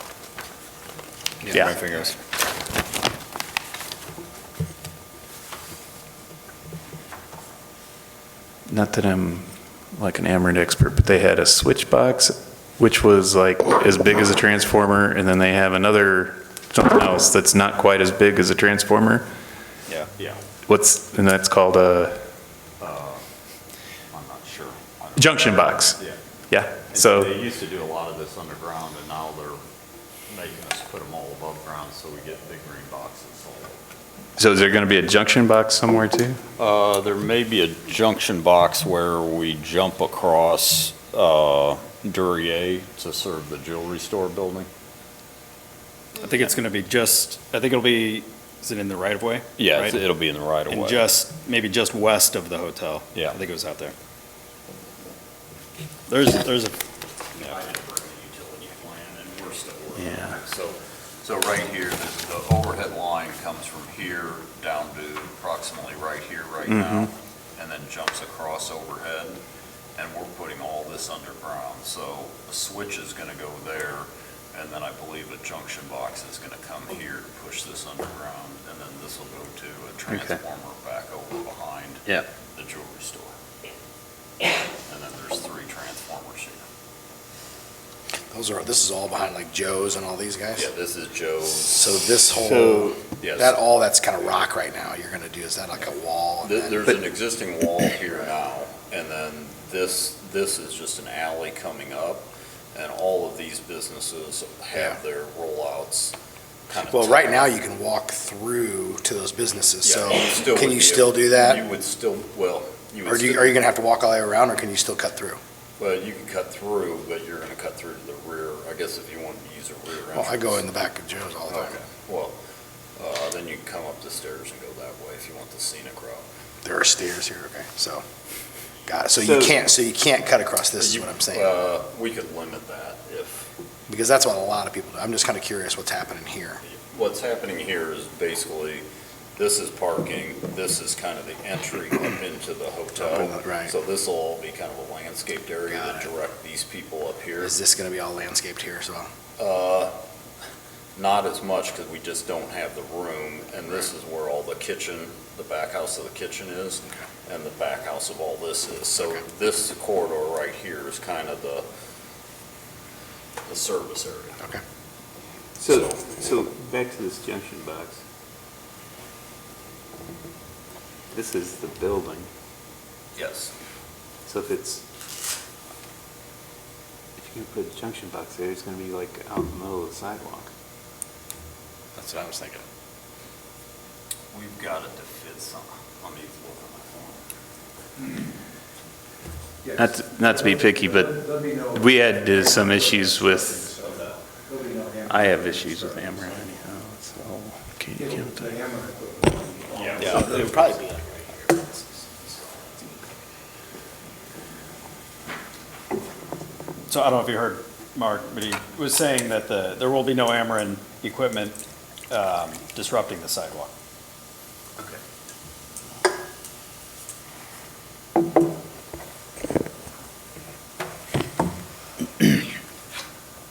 Yeah. My fingers. not that I'm like an Amarin expert, but they had a switch box, which was like as big as a transformer, and then they have another something else that's not quite as big as a transformer. Yeah. Yeah. What's, and that's called a Uh, I'm not sure. I don't- junction box. Yeah. Yeah, And so, They used to do a lot of this underground, and now they're making us put them all above ground, so we get big green boxes. so is there going to be a junction box somewhere too? Uh, there may be a junction box where we jump across, uh, Duryea to serve the jewelry store building. I think it's going to be just, I think it'll be, is it in the right of way? Yeah, Right? it's- it'll be in the right of And way. just, maybe just west of the hotel. Yeah. I think it was out there. There's, there's a I did bring the utility plan, and we're still working on it. Yeah. So, so right here, this- the overhead line comes from here down to approximately right here, right now, and then jumps across overhead, and we're putting all this underground. So a switch is going to go there, and then I believe a junction box is going to come here to push this underground, and then this will go to a transformer back over behind Yeah. the jewelry store. And then there's three transformers here. Those are, this is all behind like Joe's and all these guys? Yeah, this is Joe's. So this So- whole, that, Yes, all that's kind of rock right now, you're gonna do, is that like a wall? and Th- then- there's an existing wall here now, and then this, this is just an alley coming up, and all of these businesses have their rollouts kind of. Well, right now, you can walk through to those businesses, so Yeah, still can would you be- still do that? You would still, well, you Or would do you, still, are you gonna have to walk all the way around, or can you still cut through? well, you can cut through, but you're gonna cut through to the rear, I guess if you wanted to use a rear entrance. Well, I go in the back of Joe's all the time. Okay, well, uh, then you can come up the stairs and go that way if you want the scenic route. There are stairs here, okay, so, got it. So So- you can't, so you can't cut across, this is You- what I'm saying. Uh, we could limit that if, Because that's what a lot of people do. I'm just kind of curious what's happening here. What's happening here is basically, this is parking, this is kind of the entry up into the hotel. Right. So this will all be kind of a landscaped area Got that it. direct these people up here. Is this gonna be all landscaped here as well? Uh, Not as much, because we just don't have the room, and this is where all the kitchen, the back house of the kitchen is, and the back house of all this is. So Okay. this corridor right here is kind of the, the service area. Okay. So, so back to this junction box. This is the building, Yes. so if it's, if you can put a junction box there, it's gonna be like out in the middle of the sidewalk. That's what I was thinking. We've got it to fit some, let me look on my phone. Not, to- not to be picky, but we had uh, some issues with, I have issues with Amarin anyhow, so. can you count that? Yeah, it would probably be. So I don't know if you heard Mark, but he was saying that the, there will be no Ameren equipment um, disrupting the sidewalk.